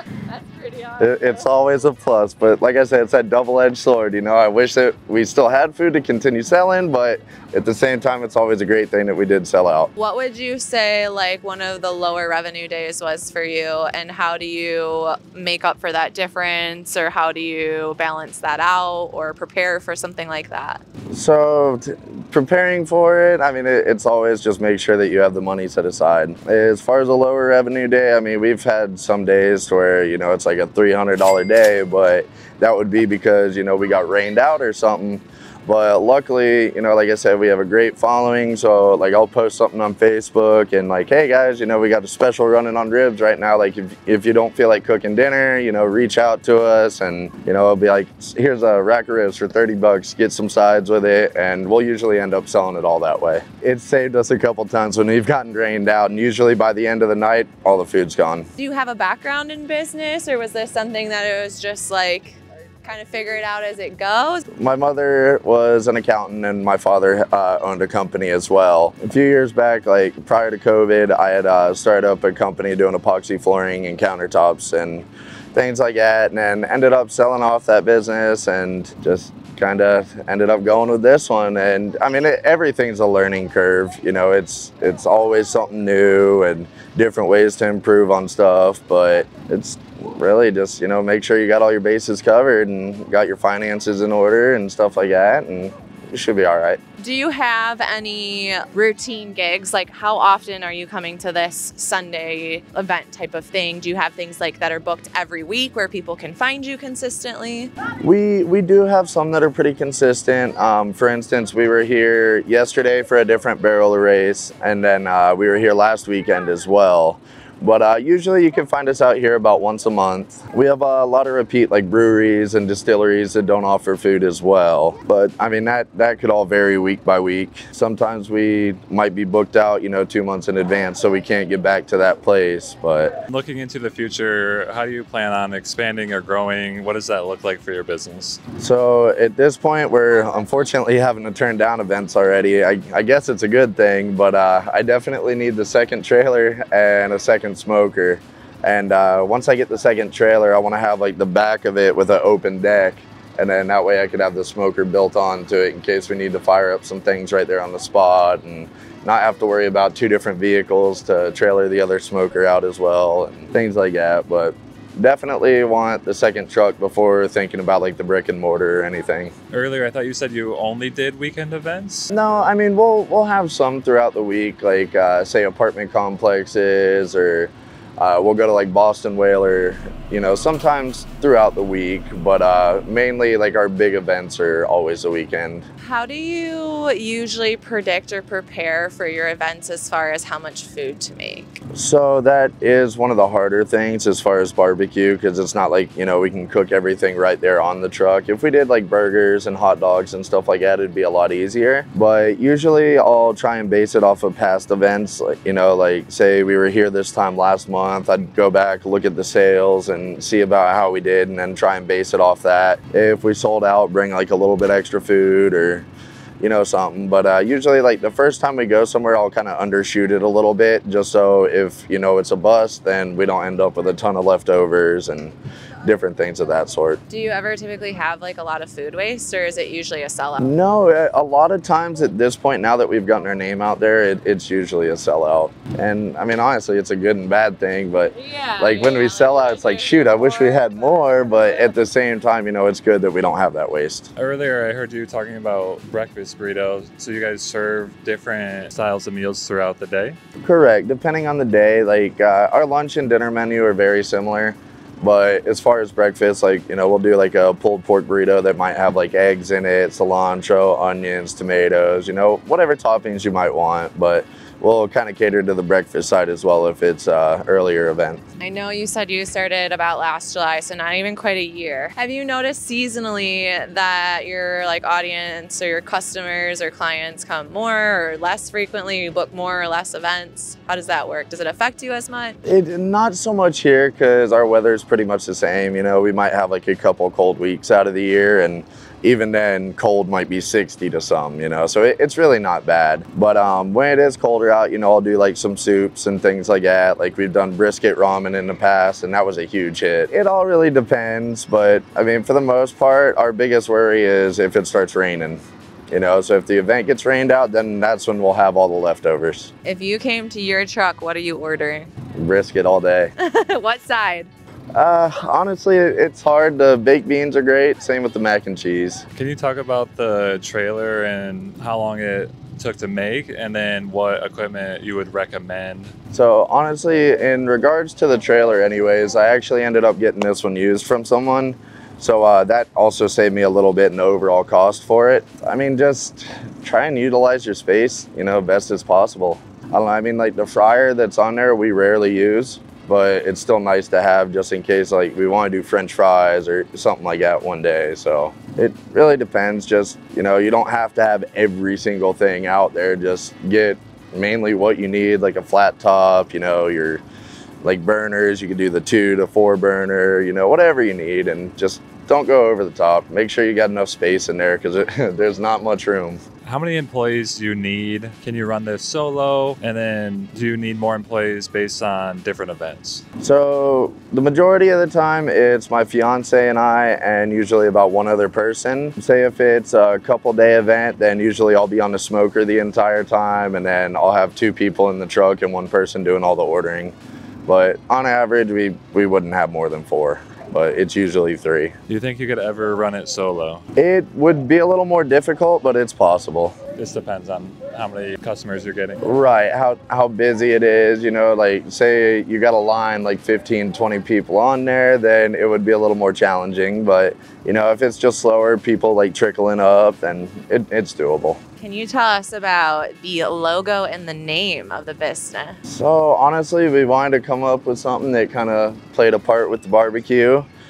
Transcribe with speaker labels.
Speaker 1: pretty awesome.
Speaker 2: It- it's always a plus but like i said it's that double-edged sword you know i wish that we still had food to continue selling but at the same time it's always a great thing that we did sell out
Speaker 1: What would you say like one of the lower revenue days was for you and how do you make up for that difference or how do you balance that out or prepare for something like that?
Speaker 2: So, t- preparing for it, I mean, it, it's always just make sure that you have the money set aside. As far as a lower revenue day, I mean, we've had some days where, you know, it's like a $300 day, but that would be because, you know, we got rained out or something. But luckily, you know, like I said, we have a great following. So, like, I'll post something on Facebook and, like, hey guys, you know, we got a special running on ribs right now. Like, if, if you don't feel like cooking dinner, you know, reach out to us and, you know, it'll be like, here's a rack of ribs for 30 bucks, get some sides with it. And we'll usually end up selling it all that way. It's saved us a couple times when we've gotten drained out. And usually by the end of the night, all the food's gone.
Speaker 1: Do you have a background in business or was this something that it was just like kind of figure it out as it goes?
Speaker 2: My mother was an accountant and my father uh, owned a company as well. A few years back, like prior to COVID, I had uh, started up a company doing epoxy flooring and countertops and things like that, and then ended up selling off that business and just kind of ended up going with this one. And I mean, it, everything's a learning curve. You know, it's it's always something new and different ways to improve on stuff, but it's really just you know make sure you got all your bases covered and got your finances in order and stuff like that and it should be all right.
Speaker 1: Do you have any routine gigs? Like, how often are you coming to this Sunday event type of thing? Do you have things like that are booked every week where people can find you consistently?
Speaker 2: We we do have some that are pretty consistent. Um, for instance, we were here yesterday for a different barrel race, and then uh, we were here last weekend as well. But uh, usually you can find us out here about once a month. We have a lot of repeat like breweries and distilleries that don't offer food as well. But I mean, that, that could all vary week by week. Sometimes we might be booked out, you know, two months in advance, so we can't get back to that place. But
Speaker 3: Looking into the future, how do you plan on expanding or growing? What does that look like for your business?
Speaker 2: so at this point, we're unfortunately having to turn down events already. I, I guess it's a good thing, but uh, I definitely need the second trailer and a second smoker. And uh, once I get the second trailer, I want to have like the back of it with an open deck. And then that way I could have the smoker built onto it in case we need to fire up some things right there on the spot and not have to worry about two different vehicles to trailer the other smoker out as well and things like that. But definitely want the second truck before thinking about like the brick and mortar or anything.
Speaker 3: Earlier, I thought you said you only did weekend events.
Speaker 2: No, I mean we'll we'll have some throughout the week, like uh, say apartment complexes, or uh, we'll go to like Boston Whaler. You know, sometimes throughout the week, but uh, mainly like our big events are always the weekend.
Speaker 1: How do you usually predict or prepare for your events as far as how much food to make?
Speaker 2: So that is one of the harder things as far as barbecue because it's not like, you know, we can cook everything right there on the truck. If we did like burgers and hot dogs and stuff like that, it'd be a lot easier. But usually I'll try and base it off of past events. Like, you know, like say we were here this time last month, I'd go back, look at the sales and see about how we did and then try and base it off that. If we sold out, bring like a little bit extra food or you know something. But uh, usually like the first time we go somewhere i'll kind of undershoot it a little bit just so if you know it's a bust then we don't end up with a ton of leftovers and different things of that sort.
Speaker 1: Do you ever typically have like a lot of food waste or is it usually a sellout?
Speaker 2: no a a lot of times at this point now that we've gotten our name out there it, it's usually a sellout. And i mean honestly it's a good and bad thing but
Speaker 1: Yeah.
Speaker 2: like when we sell out it's like shoot i wish we had more but at the same time you know it's good that we don't have that waste.
Speaker 3: Earlier, I heard you talking about breakfast burritos. So you guys serve different styles of meals throughout the day.
Speaker 2: Correct. Depending on the day, like uh, our lunch and dinner menu are very similar. But as far as breakfast, like, you know, we'll do like a pulled pork burrito that might have like eggs in it, cilantro, onions, tomatoes, you know, whatever toppings you might want. But we'll kind of cater to the breakfast side as well if it's uh, earlier event.
Speaker 1: I know you said you started about last July, so not even quite a year. Have you noticed seasonally that your like audience or your customers or clients come more or less frequently? You book more or less events? How does that work? Does it affect you as much?
Speaker 2: It not so much here because our weather is pretty much the same. You know, we might have like a couple cold weeks out of the year, and even then, cold might be 60 to some. You know, so it, it's really not bad. But um, when it is colder out, you know, I'll do like some soups and things like that. Like we've done brisket ramen in the past, and that was a huge hit. It all really depends, but I mean, for the most part, our biggest worry is if it starts raining. You know, so if the event gets rained out, then that's when we'll have all the leftovers.
Speaker 1: If you came to your truck, what are you ordering?
Speaker 2: Brisket all day.
Speaker 1: what side?
Speaker 2: Uh, honestly, it's hard. The baked beans are great. Same with the mac and cheese.
Speaker 3: Can you talk about the trailer and how long it took to make, and then what equipment you would recommend?
Speaker 2: So honestly, in regards to the trailer, anyways, I actually ended up getting this one used from someone. So uh, that also saved me a little bit in overall cost for it. I mean, just try and utilize your space, you know, best as possible. I don't know. I mean, like the fryer that's on there, we rarely use, but it's still nice to have just in case like we want to do French fries or something like that one day. So it really depends. Just you know, you don't have to have every single thing out there. Just get mainly what you need, like a flat top. You know, your like burners. You can do the two to four burner. You know, whatever you need, and just don't go over the top. Make sure you got enough space in there because there's not much room.
Speaker 3: How many employees do you need? Can you run this solo? And then do you need more employees based on different events?
Speaker 2: So the majority of the time it's my fiance and I and usually about one other person. Say if it's a couple day event, then usually I'll be on the smoker the entire time and then I'll have two people in the truck and one person doing all the ordering. But on average, we, we wouldn't have more than four. But it's usually three.
Speaker 3: Do you think you could ever run it solo?
Speaker 2: It would be a little more difficult, but it's possible.
Speaker 3: This depends on how many customers you're getting.
Speaker 2: Right, how, how busy it is, you know, like say you got a line like 15, 20 people on there, then it would be a little more challenging. But, you know, if it's just slower, people like trickling up, then it, it's doable.
Speaker 1: Can you tell us about the logo and the name of the business?
Speaker 2: So honestly, we wanted to come up with something that kind of played a part with the barbecue.